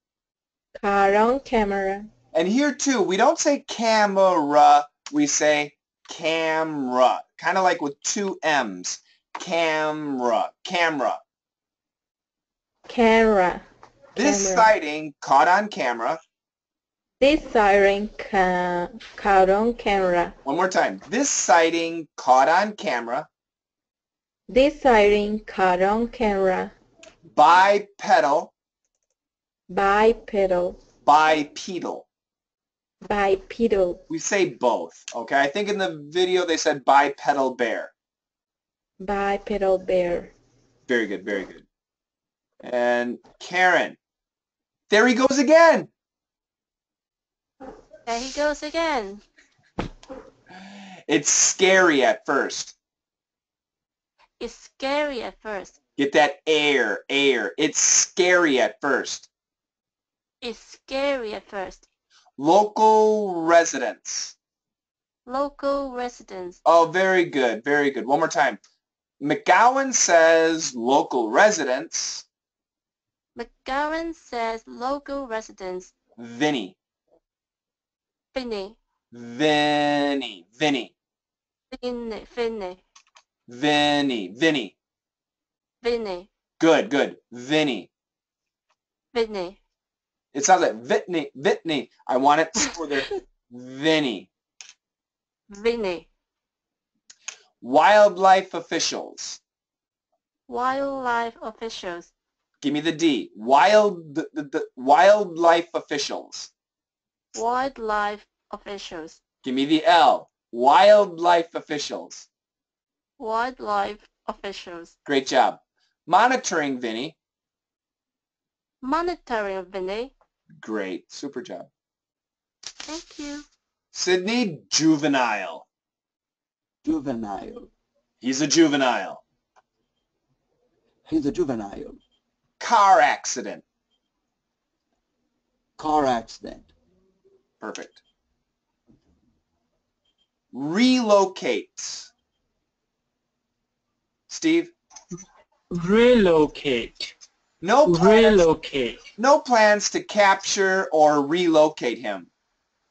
Caught on camera. And here too, we don't say camera, we say camera. Kind of like with two M's. Camera. Camera. Camera. This Camera. sighting caught on camera This siren ca- caught on camera. One more time. This sighting caught on camera. This siren caught on camera. Bipedal. Bipedal. Bipedal. Bipedal. We say both. Okay. I think in the video they said bipedal bear. Bipedal bear. Very good. Very good. And Karen. There he goes again. There he goes again. It's scary at first. It's scary at first. Get that air, air. It's scary at first. It's scary at first. Local residents. Local residents. Oh, very good, very good. One more time. McGowan says local residents. McGowan says local residents. Vinny, Vinny. Vinny, Vinny, Finney. Finney. Vinny, Vinny. Vinny. Good, good. Vinny. Vinny. It sounds like Vitney, Vitney. I want it smoother. Vinny. Vinny. Wildlife officials. Wildlife officials. Give me the D. Wild, the, the, the wildlife officials. Wildlife officials. Give me the L. Wildlife officials. Wildlife officials. Great job. Monitoring, Vinny. Monitoring Vinny. Great. Super job. Thank you. Sydney, juvenile. Juvenile. He's a juvenile. He's a juvenile. Car accident. Car accident. Perfect. Relocate. Steve? Relocate. No plans, Relocate. no plans to capture or relocate him.